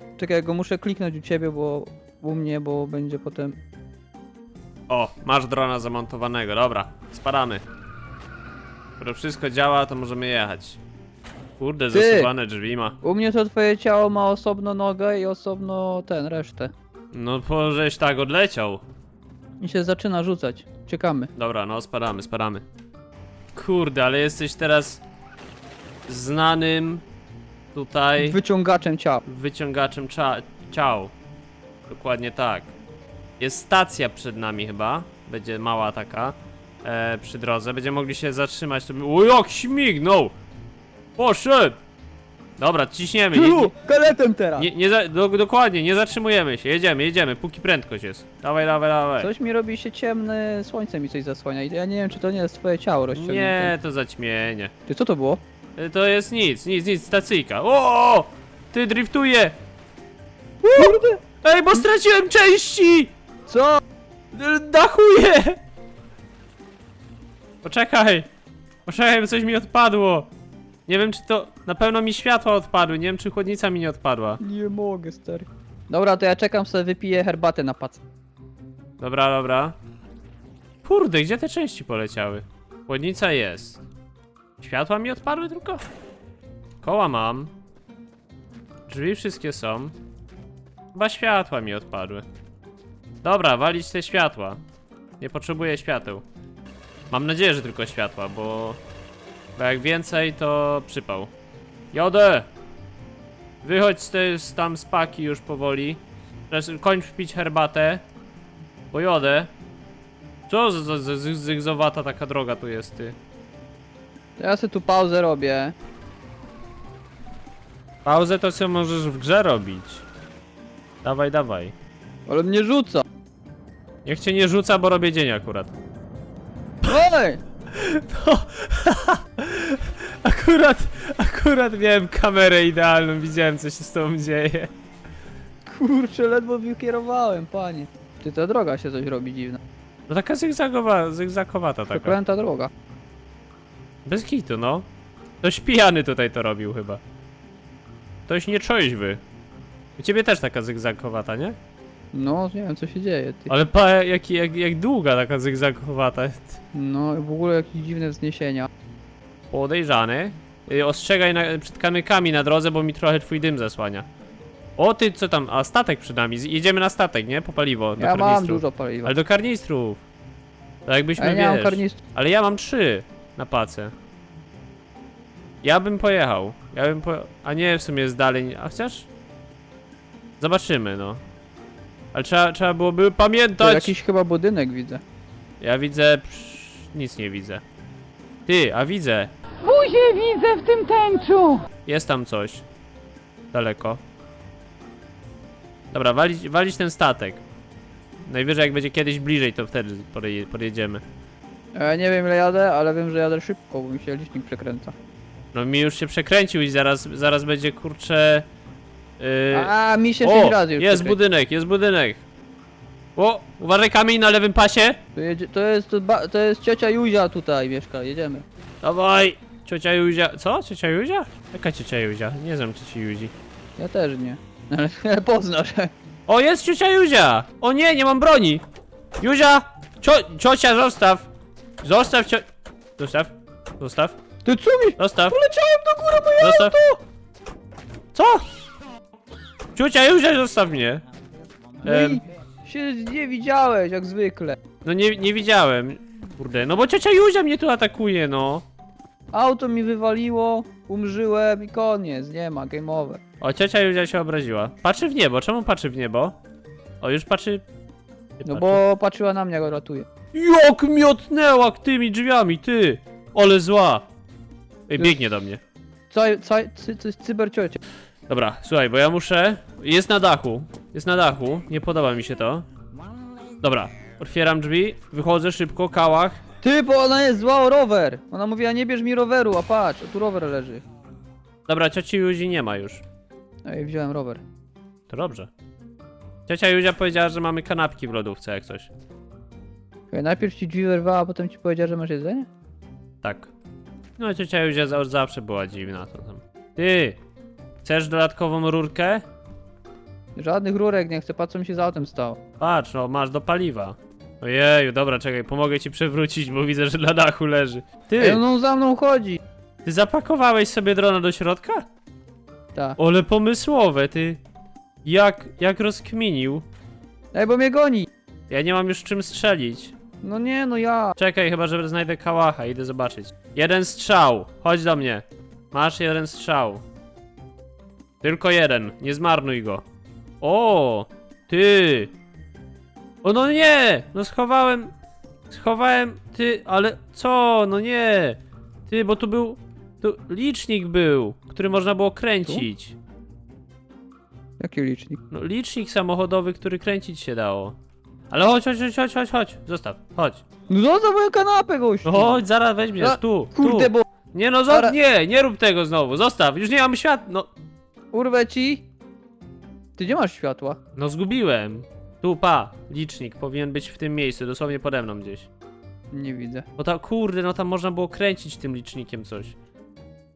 Czekaj, ja go muszę kliknąć u ciebie, bo u mnie, bo będzie potem... O, masz drona zamontowanego, dobra, spadamy. Skoro wszystko działa, to możemy jechać. Kurde, Ty! zasuwane drzwi ma. U mnie to twoje ciało ma osobno nogę i osobno ten, resztę. No, bo żeś tak odleciał. I się zaczyna rzucać. Czekamy. Dobra, no spadamy, spadamy. Kurde, ale jesteś teraz znanym tutaj Wyciągaczem ciał. wyciągaczem cza ciał. Dokładnie tak. Jest stacja przed nami chyba. Będzie mała taka. E, przy drodze. Będziemy mogli się zatrzymać. To by... O, jak śmignął! Poszedł! Dobra, ciśniemy. Nie, nie, Tu, kaletem teraz! nie, nie za, do, dokładnie, nie zatrzymujemy się. Jedziemy, jedziemy, póki prędkość jest. Dawaj, dawaj, dawaj. Coś mi robi się ciemny, słońce mi coś zasłania i ja nie wiem czy to nie jest twoje ciało rozciągnięte. Nie, to zaćmienie. Ty co to było? E, To jest nic, nic, nic, stacyjka. O! Ty driftuje! Kurde! Ej, bo straciłem części! Co? D- Dachuję! Poczekaj! Poczekaj, bo coś mi odpadło. Nie wiem, czy to... Na pewno mi światła odpadły, nie wiem, czy chłodnica mi nie odpadła. Nie mogę, stary. Dobra, to ja czekam sobie wypiję herbatę na pac. Dobra, dobra. Kurde, gdzie te części poleciały? Chłodnica jest. Światła mi odpadły tylko? Koła mam. Drzwi wszystkie są. Chyba światła mi odpadły. Dobra, walić te światła. Nie potrzebuję świateł. Mam nadzieję, że tylko światła, bo... Bo jak więcej, to przypał. Jodę! Wychodź z, tej, z tam z paki już powoli. Teraz kończ pić herbatę. Bo jodę. Co za, za, za zy- zygzowata taka droga tu jest, ty? Ja sobie tu pauzę robię. Pauzę to co możesz w grze robić. Dawaj, dawaj. Ale mnie rzuca. Niech cię nie rzuca, bo robię dzień akurat. Oj! Akurat, akurat miałem kamerę idealną, widziałem co się z tobą dzieje. Kurczę, ledwo wykierowałem, panie. Ty, ta droga się coś robi dziwna. No taka zygzagowa, zygzakowata taka. Przeklęta droga. Bez kitu, no. Ktoś pijany tutaj to robił chyba. Ktoś nietrzeźwy. U ciebie też taka zygzakowata, nie? No, nie wiem co się dzieje, ty. Ale pa, jak, jak, jak długa taka zygzakowata. No, w ogóle jakieś dziwne wzniesienia. Podejrzany. Y, Ostrzegaj na, przed kamykami na drodze, bo mi trochę twój dym zasłania. O ty, co tam? A statek przed nami. Z- Jedziemy na statek, nie? Po paliwo. Do Ja mam karnistrów. dużo paliwa. Ale do karnistrów. Tak jakbyśmy nie mam wiesz. Ale ja mam trzy na pace. Ja bym pojechał. Ja bym po... A nie, w sumie jest dalej. A chociaż? Zobaczymy, no. Ale trzeba, trzeba byłoby To pamiętać. jakiś chyba budynek widzę. Ja widzę... Psz... Nic nie widzę. Ty, a widzę. Buzię widzę w tym tęczu! Jest tam coś. Daleko. Dobra, walić, walić ten statek. Najwyżej jak będzie kiedyś bliżej, to wtedy podje- podjedziemy. Ja nie wiem ile jadę, ale wiem, że jadę szybko, bo mi się licznik przekręca. No mi już się przekręcił i zaraz, zaraz będzie kurczę. Yy... A, mi się o, sześć razy już jest przekręca. budynek, jest budynek. O, uważaj kamień na lewym pasie. To, jedzie, to, jest, to, ba, to jest ciocia Juzia tutaj mieszka, jedziemy. Dawaj. Ciocia Juzia. Co? Ciocia Juzia? Jaka ciocia Juzia? Nie znam cioci Juzi. Ja też nie. Ale poznasz. O, jest ciocia Juzia! O nie, nie mam broni! Juzia! Cio ciocia, zostaw! Zostaw cio... Zostaw. Zostaw. Ty co mi? Zostaw. Poleciałem do góry, bo ja Zostaw. Co? Ciocia Juzia, zostaw mnie. No Em, i się nie widziałeś, jak zwykle. no nie, nie widziałem. Kurde, no bo ciocia Juzia mnie tu atakuje, no. Auto mi wywaliło, umrzyłem i koniec, nie ma, game over. O, ciocia Juzia się obraziła. Patrzy w niebo, czemu patrzy w niebo? O, już patrzy... Nie No patrzy. bo patrzyła na mnie, jak go ratuje. Jak miotnęła tymi drzwiami, ty! Ole zła! Ej, biegnie do mnie. Co, co, cy, cy, cyberciocie. Dobra, słuchaj, bo ja muszę... Jest na dachu. Jest na dachu. Nie podoba mi się to. Dobra, otwieram drzwi, wychodzę szybko, kałach. Ty, bo ona jest zła o rower. Ona mówiła, nie bierz mi roweru, a patrz, o, tu rower leży. Dobra, cioci Juzi nie ma już. Ej, wziąłem rower. To dobrze. Ciocia Juzia powiedziała, że mamy kanapki w lodówce, jak coś. Ej, najpierw ci drzwi wyrwała, a potem ci powiedziała, że masz jedzenie? Tak. No ciocia Juzia za- zawsze była dziwna, to tam. Ty! Chcesz dodatkową rurkę? Żadnych rurek nie chcę, patrz co mi się z autem stało. Patrz, no masz do paliwa. Ojeju, dobra, czekaj, pomogę ci przewrócić, bo widzę, że na dachu leży. Ej, Ty, no za mną chodzi. ty zapakowałeś sobie drona do środka? Tak. Ole pomysłowe, ty. Jak, jak rozkminił. Ej, bo mnie goni. Ja nie mam już czym strzelić. No nie, no ja. Czekaj, chyba, że znajdę kałacha, idę zobaczyć. Jeden strzał, chodź do mnie. Masz jeden strzał. Tylko jeden, nie zmarnuj go. O, ty. O, no nie, no schowałem, schowałem, ty, ale co, no nie. Ty, bo tu był, tu licznik był, który można było kręcić. Jaki licznik? No, licznik samochodowy, który kręcić się dało. Ale chodź, chodź, chodź, chodź, chodź, chodź, zostaw, chodź. No zostaw moją kanapę, gościu. No chodź, zaraz weźmiesz, tu, Kurde, tu. bo Nie no, zo- Ara- nie, nie rób tego znowu, zostaw, już nie mam świat, no, urwę ci. Ty nie masz światła. no zgubiłem. Tu, pa, licznik powinien być w tym miejscu, dosłownie pode mną gdzieś. Nie widzę. Bo tam, kurde, no tam można było kręcić tym licznikiem coś.